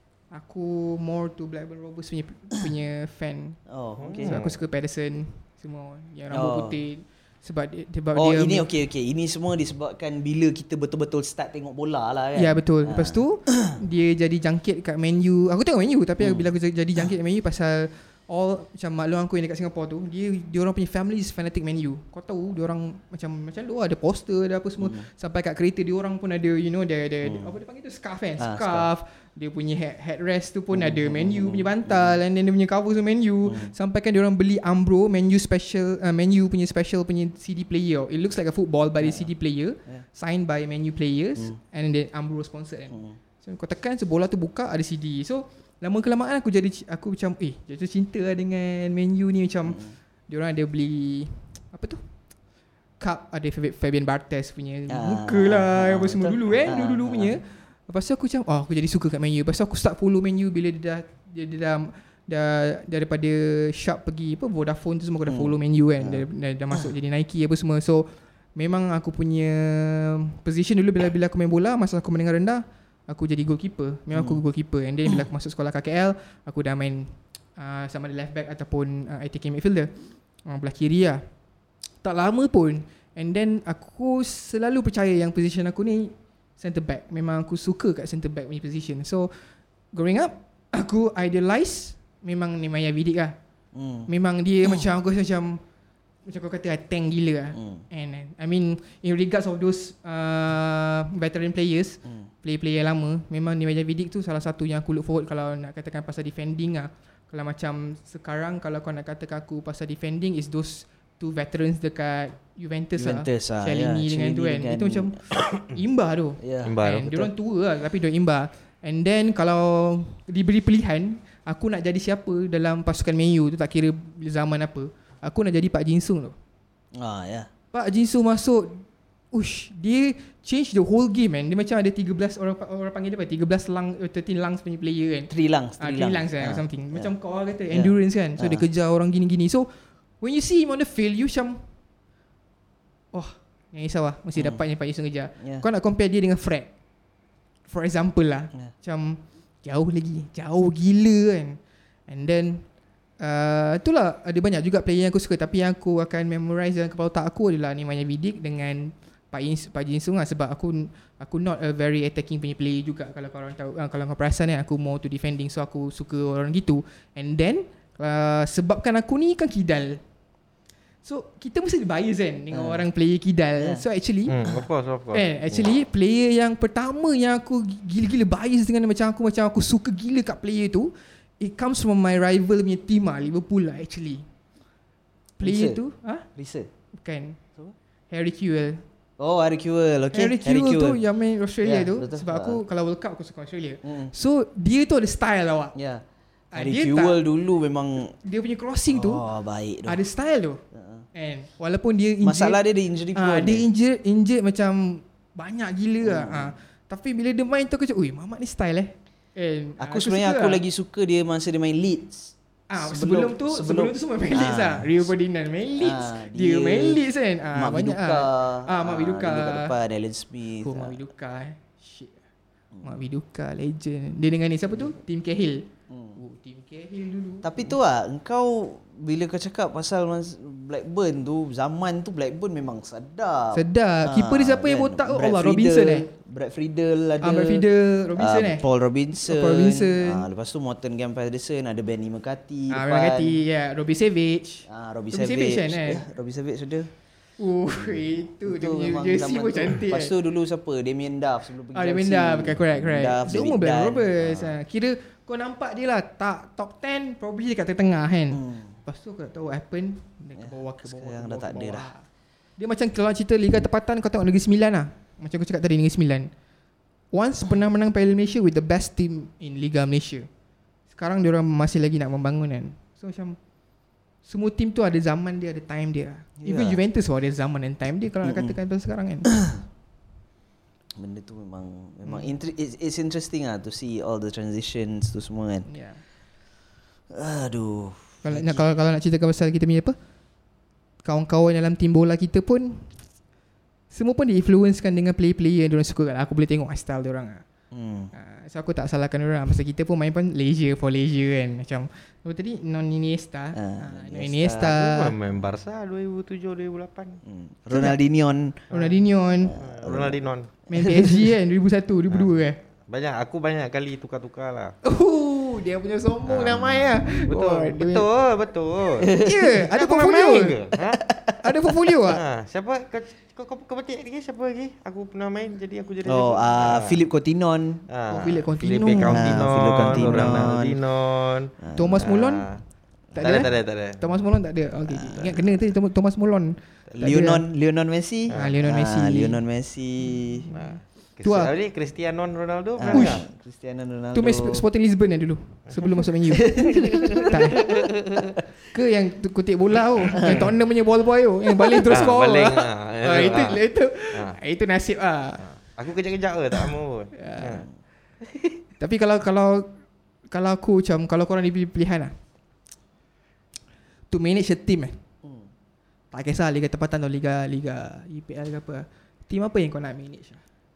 Aku more to Blackburn Rovers punya punya fan. oh okey So Hmm. aku suka Pedersen semua yang rambut Oh. putih sebab dia, sebab oh dia ini okey okey ini semua disebabkan bila kita betul-betul start tengok bola lah kan Ya betul. Lepas tu dia jadi jangkit kat menu. Aku tengok menu tapi Hmm. aku- bila aku jadi Ah. jangkit kat menu pasal all macam maklum aku yang dekat Singapore tu, dia dia orang punya family is fanatic menu. Kau tahu dia orang macam macam lu lah, ada poster ada apa semua. Hmm. Sampai kat kereta dia orang pun ada you know dia ada apa dia panggil tu scarf kan. Ah, scarf. Dia punya head, headrest tu pun ada Hmm. menu punya bantal and then dia punya cover tu menu. Sampai kan dia orang beli Umbro menu special uh, menu punya special punya CD player. It looks like a football but it's CD player Yeah. signed by menu players and then Umbro sponsored kan. Hmm. So kau tekan so bola tu buka ada CD. So lama kelamaan aku jadi ci- aku macam eh jatuh cinta lah dengan menu ni macam mm. dia orang ada beli apa tu? Cup ada Fabi- Fabian Barthez punya Ah, muka lah ah, apa semua betul. dulu kan Ah, dulu-dulu ah. punya. Lepas tu aku macam oh aku jadi suka kat menu. Lepas tu aku start follow menu bila dia dah dia, dia dah dah daripada shop pergi apa Vodafone tu semua aku dah Hmm. follow menu Ah. kan. Dah, dah, dah masuk jadi Nike apa semua. So memang aku punya position dulu bila bila aku main bola masa aku menengah rendah aku jadi goalkeeper. Memang Hmm. aku goalkeeper and then bila aku masuk sekolah KKL aku dah main uh, sama ada left back ataupun uh, ITK midfielder. Uh, belah kiri lah. Tak lama pun and then aku selalu percaya yang position aku ni centre back. Memang aku suka kat centre back punya position. So growing up aku idolize memang Nemanja Vidic lah. hmm. Memang dia macam aku rasa macam macam kau kata ah, tank gila lah. Hmm. And I mean in regards of those uh, veteran players, Hmm. player-player lama, memang Nemanja Vidic tu salah satu yang aku look forward kalau nak katakan pasal defending lah. Kalau macam sekarang kalau kau nak katakan aku pasal defending is those two veterans dekat Juventus, Juventus lah, lah. Chiellini ya, dengan tu kan. Chiellini dengan- Itu macam imbah tu. ya Imba- Imbar, Imbar. Dia betul. orang tua lah tapi dia orang imbar. And then kalau diberi pilihan, aku nak jadi siapa dalam pasukan Menu tu tak kira zaman apa. Aku nak jadi Pak Jin Sung tu. ah ya Pak Jin Sung masuk Ush, dia change the whole game man. Dia macam ada 13 orang orang panggil dia apa? 13 lang 13 eh, lungs punya player kan. three lungs Ah, three, three lungs kan Ah, or ya. something. Macam kau orang kata Ya. endurance kan. Ah. So dia kejar orang gini-gini. So when you see him on the field, you macam wah, yang risau lah. Hmm. Mesti dapat yang Pak Yusung kejar. Ya. Kau nak compare dia dengan Fred. For example lah. Ya. Macam jauh lagi. Jauh gila kan. And then uh, itulah ada banyak juga player yang aku suka tapi yang aku akan memorize dalam kepala otak aku adalah Nemanja Vidic dengan Pak Ins Pak Jin Sung lah sebab aku aku not a very attacking punya player juga kalau kau orang tahu uh, kalau kau perasan kan aku more to defending so aku suka orang gitu and then uh, sebabkan aku ni kan kidal so kita mesti bias kan dengan Ah. orang player kidal Yeah. so actually Hmm, of course, of course. Eh, actually player yang pertama yang aku gila-gila bias dengan macam aku macam aku suka gila kat player tu it comes from my rival punya team ah Liverpool lah actually. Player Lisa. tu ah Lisa bukan Siapa? Harry Kewell. oh Harry Kewell okay Harry Kewell tu yang main Ya, Australia tu betul. sebab aku kalau World Cup aku suka Australia. Hmm. So dia tu ada style awak. Ya. Ah, Hari dia Kewell dulu memang Dia punya crossing tu oh baik tu. ada style tu. Uh-uh. And walaupun dia injured, Masalah dia Hmm. dia injury Ah, prone. dia injured injured macam banyak gila lah. Ah, tapi bila dia main tu aku macam, "Ui, Mamat ni style eh." And aku sebenarnya lah. aku lagi suka lah. dia masa dia main Leeds. Ah, sebelum, sebelum tu sebelum, tu semua main Leeds Ah, ah. Rio Ferdinand main Leeds. Ah, dia, dia, main Leeds kan. Ah, Mak banyak Viduka. Ah, Mak Viduka. Dia kat depan Alan Smith. ah. Oh, Mak Viduka eh. Shit. Hmm. Mak Viduka legend. Dia dengan ni siapa tu? Tim Cahill. Hmm. Oh, Tim Cahill dulu. Tapi tu lah, engkau bila kau cakap pasal mas- Blackburn tu, zaman tu Blackburn memang sedap. Ah, kan? Sedap. Keeper dia siapa yang botak tu? Allah, Robinson eh? Brad Friedel ada. Ah, Brad Friedel, Robinson ah, eh? Paul Robinson. Paul Robinson. Ah, lepas tu Morton Gam Pedersen, ada Benny McCarthy depan. Ah, memang kati ya, Robbie Savage. Ah, Robbie Robbie Savage. Savage kan, eh? Eh, Robbie Savage ada. Oh, itu Itu dia punya memang jersey zaman pun tu. cantik. eh. Lepas tu dulu siapa? Damien Duff sebelum pergi Ah, dia Chelsea. minda bukan correct correct. Duff, Dia David umur Brian Dunn. Roberts. Ha. Kira kau nampak dia lah tak top 10 probably dekat tengah kan. Hmm. Lepas tu kau tak tahu what happen dia ke bawah ke bawah. Ya, sekarang ke dah bawah, tak ke ada bawah. Dia macam kalau cerita Liga Tempatan kau tengok Negeri Sembilan lah. Macam aku cakap tadi Negeri Sembilan. Once pernah menang Piala Malaysia with the best team in Liga Malaysia. Sekarang dia orang masih lagi nak membangun kan. So macam semua team tu ada zaman dia, ada time dia. Yeah. Even Yeah. Juventus pun ada zaman dan time dia kalau nak katakan pasal sekarang kan. Ah, Benda tu memang memang inter- it's, it's interesting lah to see all the transitions tu semua kan. yeah. Aduh. Hmm, Kalau nak kalau, kalau nak ceritakan pasal kita punya apa? Kawan-kawan dalam tim bola kita pun semua pun diinfluencekan dengan player-player yang diorang suka kan. Aku boleh tengok style diorang lah. Hmm. Uh, so aku tak salahkan orang Pasal kita pun main pun leisure for leisure kan Macam Apa tadi? Non Ah, Iniesta uh, Non Iniesta Aku main Barca 2007-2008 hmm. Ronaldinho. Ronaldinho Ah. Ronaldinho Main PSG kan 2001, 2002 kan Banyak, aku banyak kali tukar-tukar lah Ah. Oh, dia punya sombong nama ya. Betul, oh, dia punya- betul, betul Ya, ada Aku main portfolio. main ke? Ha? Ada portfolio ah. ha? Siapa? Kau, kau, kau, kau petik lagi siapa lagi? Aku pernah main jadi aku jadi Oh, siapa? ah, Ha. Philip Coutinho. Ah, Oh, Philip Coutinho. Philippe Ah, Coutinho, Philip Coutinho. Ronaldinho. Thomas Mullon? Ah. Tak ada? Tak eh? ada, tak ada, tak ada. Thomas Molon tak ada. Okey, okay. ingat kena tadi Thomas- Thomas Molon. Tak ada. Ah. Lionel Lionel Messi. Ah, Lionel Messi. Lionel Messi. Ah. Tu lah. Siapa ni? Cristiano Ronaldo Ah, pernah tak? Cristiano Ronaldo. Tu match Sporting Lisbon yang dulu Sebelum masuk Man U Tak eh? Ke yang tu kutip bola tu Yang Tottenham punya ball boy tu Yang baling terus Ah, score baling, ah. ah. Ah, Itu Ah. itu Ah. Itu nasib ah. Ha. Aku kejap-kejap ke tak mau. Ha. Tapi kalau kalau Kalau aku macam Kalau korang diberi pilihan lah To manage a team eh Hmm. Tak kisah Liga tempatan atau Liga Liga EPL ke apa Team apa yang kau nak manage lah?